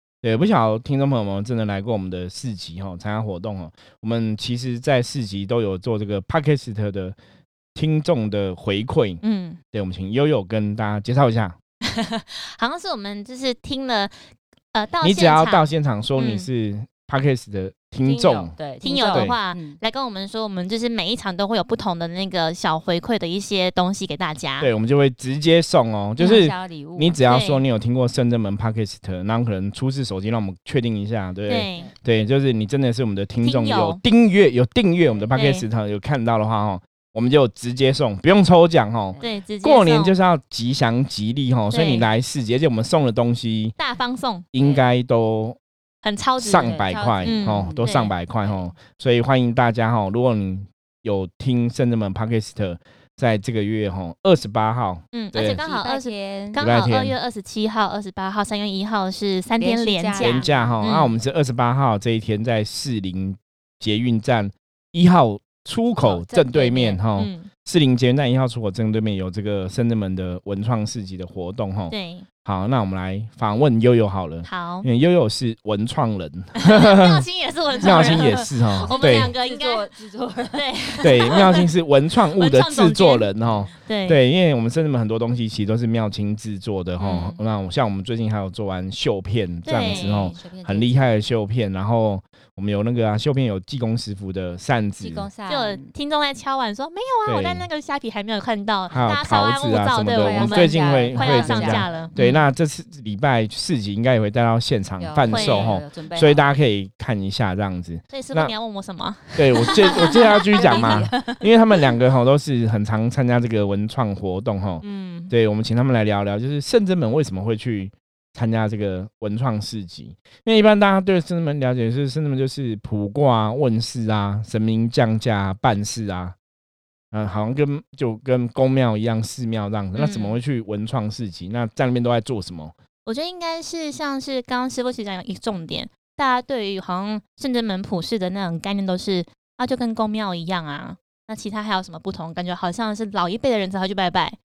对，不晓得听众朋友们真的来过我们的市集哈，参加活动哈。我们其实，在市集都有做这个 podcast 的听众的回馈。嗯，对，我们请悠悠跟大家介绍一下。好像是我们就是听了，呃，到你只要现到场现场说你嗯是 podcast 的听听众众，，对听友对的话，嗯来跟我们说，我们就是每一场都会有不同的那个小回馈的一些东西给大家。对，我们就会直接送哦。就是小礼物，你只要说对你有听过圣正门 podcast，然后可能出示手机让我们确定一下，对不对？对对，就是你真的是我们的听众，听友有订阅有订阅我们的对 podcast，有看到的话哦，我们就直接送，不用抽奖哦。对，直接过年送就是要吉祥吉利哈，所以你对来市集，而且我们送的东西大方送，应该都很超值。上百超块值哦，嗯都对上百块哦，所以欢迎大家哈，如果你有听圣人们 Podcast，在这个月哈二十八号，嗯，而对且刚好二十，天，刚礼拜好天二月二十七号、二十八号、三月一号是三连天续连假假廉廉。价哈，嗯啊那我们是二十八号这一天在士林捷运站一号出口哦正正对对面面哈，嗯，士林捷运站一号出口正对面有这个圣人们的文创市集的活动哈。对，好，那我们来访问悠悠好了。 好，因为悠悠是文创人，妙心也是我的 妙超人，心也是哦 我们对两个应制该作制作人 对对，妙心是文创物的制作人哦，对对，因为我们甚至们很多东西其实都是妙清制作的哦。嗯那我像我们最近还有做完绣片这样子哦，对随便很厉害的绣片，然后我们有那个啊，绣片有济公师傅的扇子济，公上就有听众在敲碗说没有啊，我在那个虾皮还没有看到，还有大家稍安桃勿子啊躁，什么对的，要我们我上最们近架会了快会要增上加。架了。对，嗯那这次礼拜市集应该也会带到现场有贩会售哈，有准备好所以大家可以看一下这样子。所以师那傅你要问我什么？ 对我接我接下来要继续讲嘛， 因为他们两个哈都是很常参加这个文创活动哈。嗯，对，我们请他们来聊聊，就是圣真门为什么会去参加这个文创市集？因为一般大家对圣真门了解是圣真门就是卜卦啊、问世啊、神明降驾、啊、办事啊，嗯、好像跟就跟宫庙一样，寺庙这样子。那怎么嗯会去文创市集？那在那边都在做什么？我觉得应该是像是刚刚师傅其实讲有一个重点，大家对于好像圣真门普世的那种概念都是啊，就跟宫庙一样啊。那其他还有什么不同？感觉好像是老一辈的人才会去拜拜。